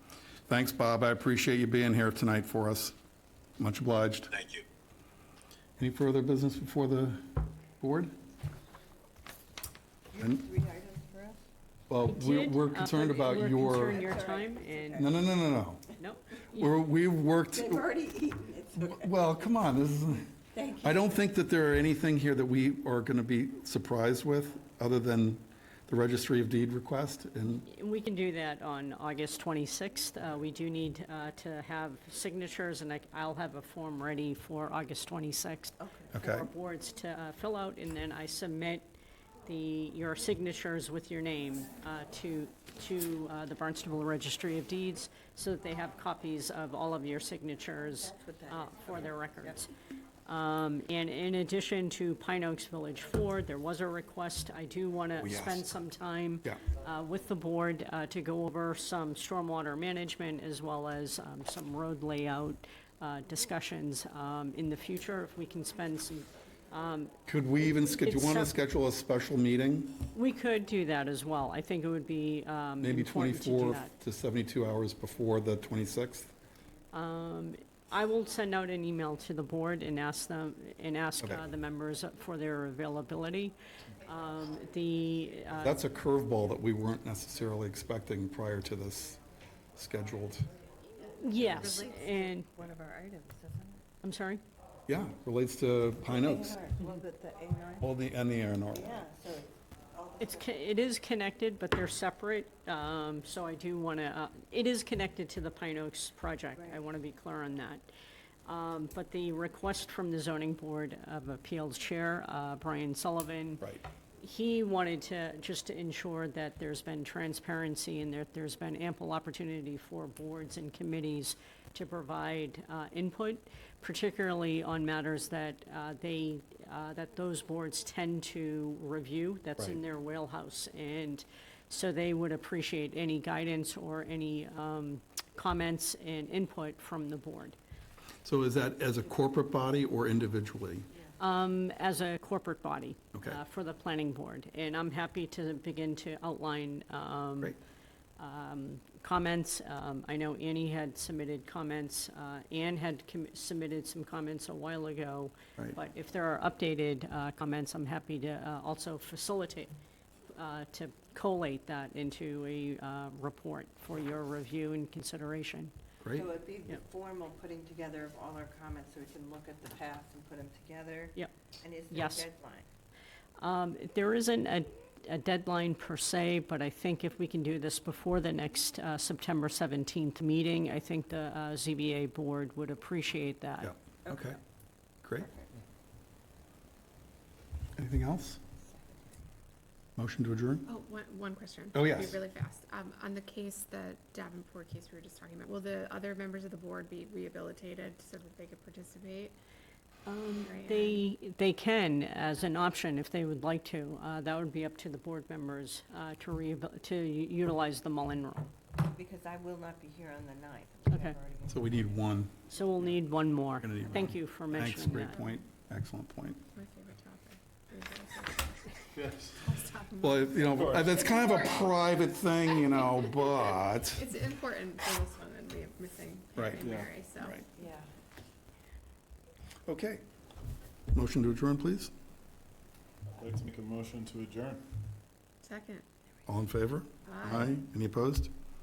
Thanks, Bob. I appreciate you being here tonight for us. Much obliged. Thank you. Any further business before the board? Rehired him for us? Well, we're- did, we're uh, concerned about We're your, concerned your That's all right. time and, no, no, no, no, no. nope. We're- We've worked, They've already eaten, it's okay, well, come on, this is, thank you. I don't think that there are anything here that we are going to be surprised with, other than the registry of deed request, and We can do that on August 26th. Uh, We do need uh, to have signatures, and I- I'll have a form ready for August 26th. Okay. For boards to uh, fill out, and then I submit the, your signatures with your name uh, to, to uh, the Barnstable Registry of Deeds, so that they have copies of all of your signatures uh, for their records. Um, And in addition to Pine Oaks Village Ford, there was a request, I do want to spend some time Yeah. uh, with the board uh, to go over some stormwater management as well as um, some road layout uh, discussions um, in the future, if we can spend some, could we even, sch- do you It's want to some- schedule a special meeting? we could do that as well. I think it would be um, Maybe important to do 24 that. to 72 hours before the 26th? I will send out an email to the board and ask them, and ask Okay. uh, the members for their availability. Um, The, uh, That's a curveball that we weren't necessarily expecting prior to this scheduled. yes, and, One of our items, isn't I'm sorry? Yeah, relates to Pine Oaks, Well, the, the A nine, all the, and the A and R. yeah, so it's all the. It's, co- it is connected, but they're separate, um, so I do want to, it is connected to the Pine Oaks project. I want to be clear on that. Um, But the request from the zoning board of appeals chair, uh, Brian Sullivan. Right. He wanted to, just to ensure that there's been transparency and that there's been ample opportunity for boards and committees to provide uh, input, particularly on matters that uh, they, uh, that those boards tend to review. That's in Right. their wheelhouse. And so they would appreciate any guidance or any um, comments and input from the board. So is that as a corporate body or individually? um, as a corporate body. Okay. uh, For the planning board. And I'm happy to begin to outline um, Great. comments. Um, I know Annie had submitted comments. uh, Ann had com- submitted some comments a while ago. Right. But if there are updated uh, comments, I'm happy to uh, also facilitate, uh, to collate that into a uh, report for your review and consideration. Great, So it'd be the Yep. formal putting together of all our comments, so we can look at the past and put them together? Yep. And is there a Yes. deadline? Um, There isn't a, a deadline per se, but I think if we can do this before the next uh, September 17th meeting, I think the uh, ZBA board would appreciate that. yeah, okay, great. Anything else? Motion to adjourn? Oh, one, one question. Oh, Be yes. Really fast. Um, on the case, the Davenport case we were just talking about, will the other members of the board be rehabilitated so that they could participate? Right, They, they can, as an option, if they would like to. Uh, That would be up to the board members uh, to rehabil, to utilize the Mullen Rule. Because I will not be here on the ninth. Okay. So we need one. So we'll need one more. Gonna need Thank one. you for Thanks, mentioning great that. point, excellent point. My favorite topic. rehabilitation. I'll stop. Well, you know, that's kind of a private thing, you know, but, It's important for this one and we are missing Right, Hail yeah, Mary, so. right. Yeah. okay. Motion to adjourn, please? I'd like to make a motion to adjourn. Second. All in favor? Aye. Any opposed?